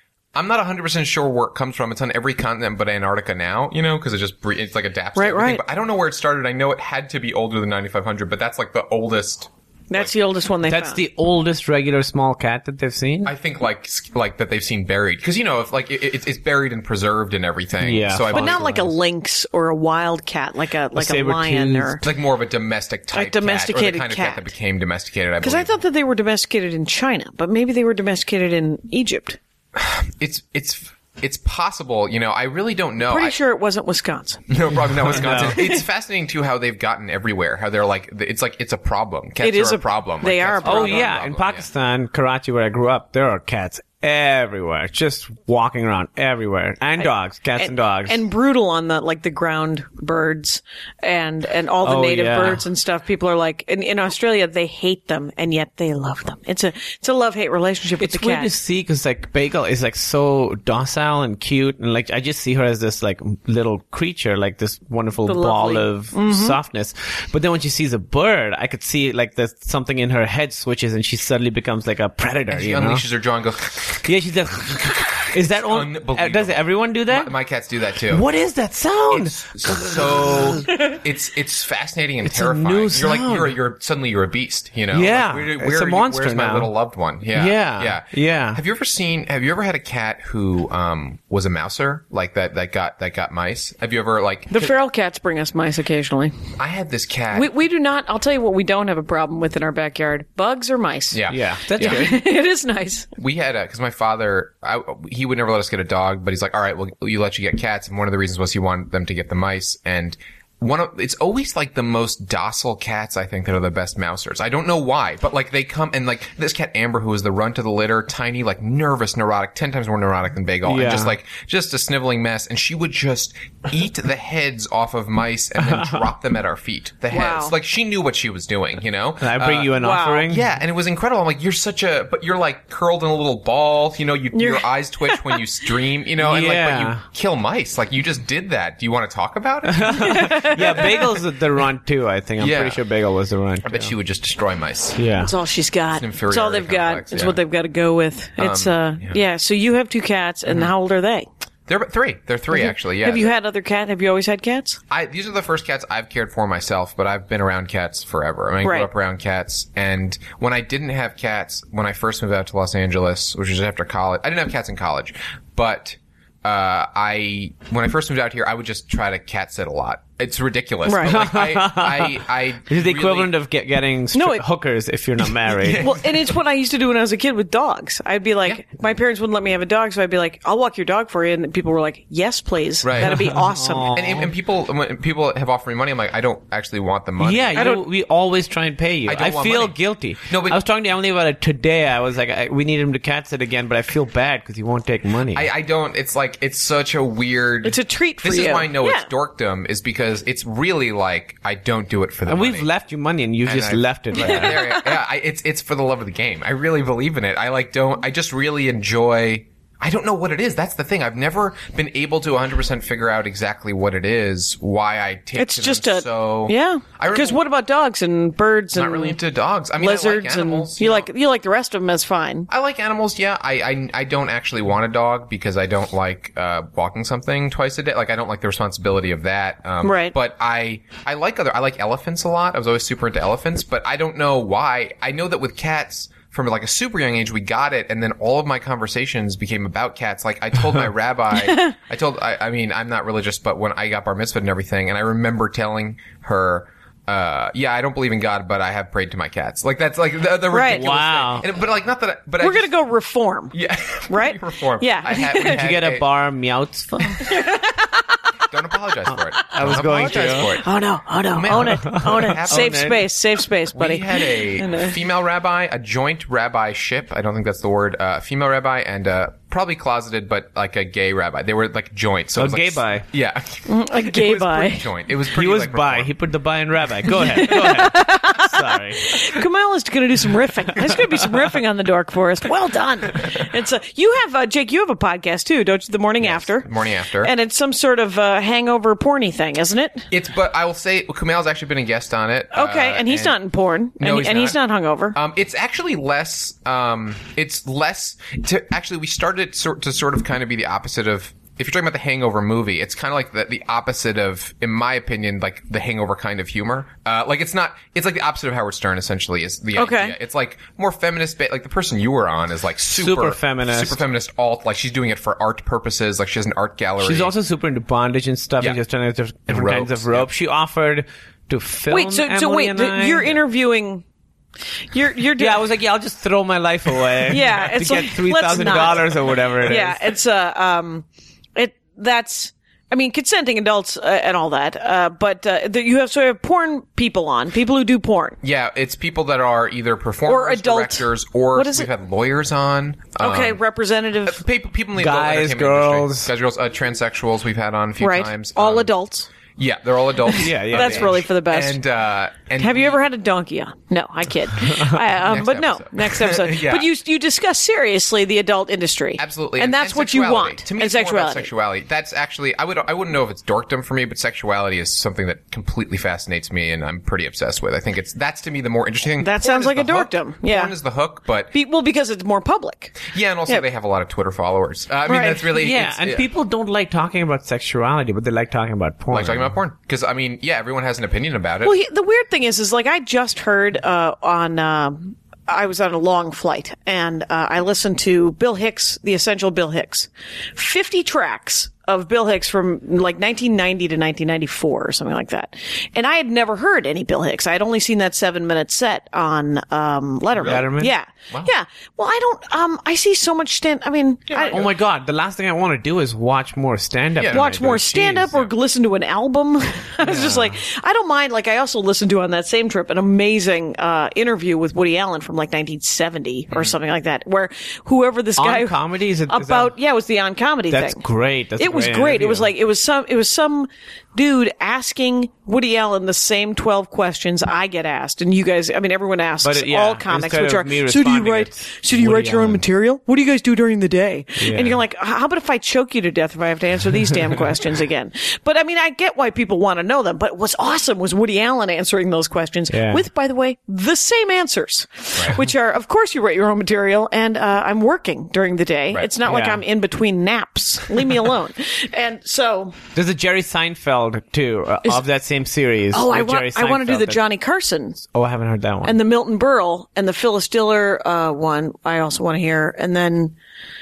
I'm not 100% sure where it comes from. It's on every continent but Antarctica now, you know, because it just, bre- it's like adapts to Right, everything. right. But I don't know where it started. I know it had to be older than 9,500, but that's like the oldest That's the oldest one they That's found. the oldest regular small cat that they've seen. I think like like that they've seen buried because you know if like it, it's- it's buried and preserved and everything. Yeah. So I but believe not like a lynx or a wild cat, like a like a, saber-toothed. lion or. it's like more of a domestic type, cat, or domesticated the kind of cat. cat that became domesticated. I Because believe I thought that they were domesticated in China, but maybe they were domesticated in Egypt. it's it's it's possible. You know, I really don't know. Pretty I- sure it wasn't Wisconsin. No, probably not Wisconsin. It's fascinating too how they've gotten everywhere. How they're like it's like it's a problem. Cats It is are a- a problem. they Like, are a cats Oh problem. yeah, in problem, Pakistan, Karachi, where I grew up, there are cats everywhere, just walking around everywhere, and dogs, cats and, dogs. and brutal on the like the ground birds and and all the Oh, native yeah. birds and stuff. People are like in, in Australia they hate them and yet they love them. It's a it's a love hate relationship with it's the weird to cat. see because like Bagel is like so docile and cute, and like I just see her as this like little creature, like this wonderful The ball lovely- Mm-hmm. of softness. But then when she sees a bird, I could see like there's something in her head switches, and she suddenly becomes like a predator. Yeah. She you know? unleashes her jaw and goes. Yeah, she's like, is that on? Unbelievable. Does everyone do that? My, my cats do that too. what is that sound? so it's it's fascinating and a terrifying. new you're like sound. you're you're suddenly you're a beast. You know, Yeah, Like, it's are a you- monster where's my now. little loved one? Yeah, Yeah, yeah, yeah. Have you ever seen? Have you ever had a cat who um was a mouser like that that got that got mice? Have you ever like? The feral cats bring us mice occasionally. I had this cat. We, we do not. I'll tell you what we don't have a problem with in our backyard: bugs or mice. yeah, Yeah, that's Yeah. good. it is nice. we had a because my father I, he would never let us get a dog but he's like all right well you let you get cats and one of the reasons was he wanted them to get the mice and one of it's always like the most docile cats i think that are the best mousers i don't know why but like they come and like this cat amber who was the runt of the litter tiny like nervous neurotic 10 times more neurotic than bagel Yeah. and just like just a sniveling mess and she would just eat the heads off of mice and then drop them at our feet the heads Wow. like she knew what she was doing you know I bring you an wow. offering. Mm-hmm. yeah, and it was incredible. I'm like, you're such a, but you're like curled in a little ball. You know, you, your eyes twitch when you stream. You know, and like, Yeah. but you kill mice. Like, you just did that. Do you want to talk about it? I yeah. Bagel's the runt too. I think I'm Yeah. pretty sure Bagel was the runt. bet you would just destroy mice. Yeah. It's all she's got. an It's, all they've inferiority complex, got. It's yeah. Um, what they've got to go with. It's uh yeah. So you have two cats, and how old are they? They're about three. They're three actually. Mm-hmm. Yeah. Have you had other cat? Have you always had cats? I, these are the first cats I've cared for myself, but I've been around cats forever. I mean, I Right. grew up around cats, and when I didn't have cats, when I first moved out to Los Angeles, which was after college, I didn't have cats in college, but uh, I when I first moved out here, I would just try to cat sit a lot. It's ridiculous. Right. But, like, I, I, I This is the really- equivalent of get, getting stri- No, it- hookers if you're not married. Well, and it's what I used to do when I was a kid with dogs. I'd be like, Yeah. my parents wouldn't let me have a dog, so I'd be like, I'll walk your dog for you, and people were like, Yes, please, Right. that'd be awesome. and, and and people when people have offered me money. I'm like, I don't actually want the money. yeah, you, don't- we always try and pay you. I don't want feel money. guilty. No, but- I was talking to Emily about it today. I was like, I, we need him to cat sit again, but I feel bad because he won't take money. I, I don't. It's like it's such a weird. It's a treat for this you. is why I know Yeah. it's dorkdom is because it's really like I don't do it for the. and money. we've left you money, and you And just I- left it. Yeah, there. there- yeah, I, it's it's for the love of the game. I really believe in it. I like don't. I just really enjoy. I don't know what it is. That's the thing. I've never been able to 100 percent figure out exactly what it is. Why I take. it's to just them a so yeah. I Because remember- what about dogs and birds and I'm not really into dogs. I mean, lizards I like animals, and you know. like you like the rest of them? That's fine. I like animals, yeah. I, I I don't actually want a dog because I don't like uh, walking something twice a day. Like I don't like the responsibility of that. Um, Right. But I I like other I like elephants a lot. I was always super into elephants, but I don't know why. I know that with cats. From like a super young age, we got it, and then all of my conversations became about cats. Like I told my rabbi, I told, I, I mean, I'm not religious, but when I got bar mitzvah and everything, and I remember telling her, uh, "Yeah, I don't believe in God, but I have prayed to my cats." Like that's like the, the Right. ridiculous Wow. thing. And- but like not that, I, but I We're just- gonna go reform. yeah. Right? Reform. Yeah. I had, we Did you had get a bar miatzvah? Don't apologize for it. I was going to. For it. Oh no! Oh no! Man. Own it! Own it! Own Save it. space! Save space, buddy. Oh, We had a female uh, rabbi, a joint rabbi ship. I don't think that's the word. Uh, female rabbi and a probably closeted, but like a gay rabbi. They were like joint. So it A was, like, gay s- bi. Yeah, A gay it was bi. pretty joint. It was He pretty. was like, bi. reformed. He put the bi in rabbi. Go ahead. Go ahead. Sorry. Kamal is going to do some riffing. There's going to be some riffing on the Dork Forest. Well done. It's a, you have uh, Jake. You have a podcast too, don't you? The morning after. Morning After. And it's some sort of uh, hangover porny thing, isn't it? It's but I will say Kumail's actually been a guest on it. Okay, uh, and he's not in porn, No, and, he's and he's not not. hungover. Um, it's actually less. Um, it's less. To, actually, we started sort to sort of kind of be the opposite of. If you're talking about the Hangover movie, it's kind of like the, the opposite of, in my opinion, like the Hangover kind of humor. Uh, like it's not. It's like the opposite of Howard Stern. Essentially, is the Okay. idea. It's like more feminist. Ba- like the person you were on is like super, Super feminist. super feminist alt. Like she's doing it for art purposes. Like she has an art gallery. She's also super into bondage and stuff, Yeah. and just trying to different And kinds ropes, of rope. She offered to film. wait, so so Emily wait, and th- I. you're interviewing. You're you're doing. Yeah, I was like, yeah, I'll just throw my life away. Yeah, to it's get like, three let's thousand dollars not. or whatever it is. yeah, it's a um, it that's. I mean, consenting adults uh, and all that, uh, but uh, that you have so you have porn people on, people who do porn. yeah, it's people that are either performers, Or adult- directors, or what is we've it? had lawyers on. Um, Okay, representative, people, people in the Guys, adult entertainment girls. industry. guys, girls, uh, transsexuals. We've had on a few right? times. all Um, adults. Yeah, they're all adults. Yeah, yeah, of That's age. really for the best. And uh, and Have you ever had a donkey on? No, I kid. I, um, Next but no, episode. next episode. Yeah. But you you discuss seriously the adult industry, absolutely? and, that's what you sexuality. want. To me, and it's more about sexuality. sexuality. That's actually I would I wouldn't know if it's dorkdom for me, but sexuality is something that completely fascinates me, and I'm pretty obsessed with. I think it's that's to me the more interesting. thing. That sounds is like the a hook. dorkdom. Yeah. porn is the hook, but Be- well, because it's more public. yeah, and also Yeah. they have a lot of Twitter followers. Uh, I mean, Right. that's really yeah, it's- and people don't like talking about sexuality, but they like talking about porn. like talking about porn because I mean, yeah, everyone has an opinion about it. Well, he, the weird thing is, is like I just heard uh, on. um I was on a long flight and uh, I listened to Bill Hicks, the essential Bill Hicks, fifty tracks of Bill Hicks from like 1990 to 1994 or something like that. And I had never heard any Bill Hicks. I had only seen that seven minute set on um, Letterman. Letterman? Yeah, yeah. Well, I don't. Um, I see so much stand. I mean, I, Oh my god! The last thing I want to do is watch more stand-up. Yeah. tonight. watch more Oh Jeez. stand up or listen to an album. I was just like, I don't mind. Like, I also listened to on that same trip an amazing uh, interview with Woody Allen from like 1970 or something like that, where whoever this Mm-hmm. On guy comedy? Is it- is about that- yeah, it was the on comedy That's thing. great. That's a it was great great. It was interview. like it was some it was some dude asking Woody Allen the same 12 questions I get asked, and you guys. I mean, everyone asks But, uh, yeah, all comics, instead which of are me so do you responding, write it's so do you Woody write your own Allen. material? What do you guys do during the day? Yeah. And you're like, how about if I choke you to death if I have to answer these damn questions again? But I mean, I get why people want to know them. But what's awesome was Woody Allen answering those questions Yeah. with, by the way, the same answers, which are, of course, you write your own material, and uh, I'm working during the day. Right. It's not like Yeah. I'm in between naps. Leave me alone. and so, There's a Jerry Seinfeld too uh, of that same series. oh, I with Jerry want, I want to do Seinfeld the that- Johnny Carson Oh, I haven't heard that one. and the Milton Berle and the Phyllis Diller uh, one. I also want to hear, and then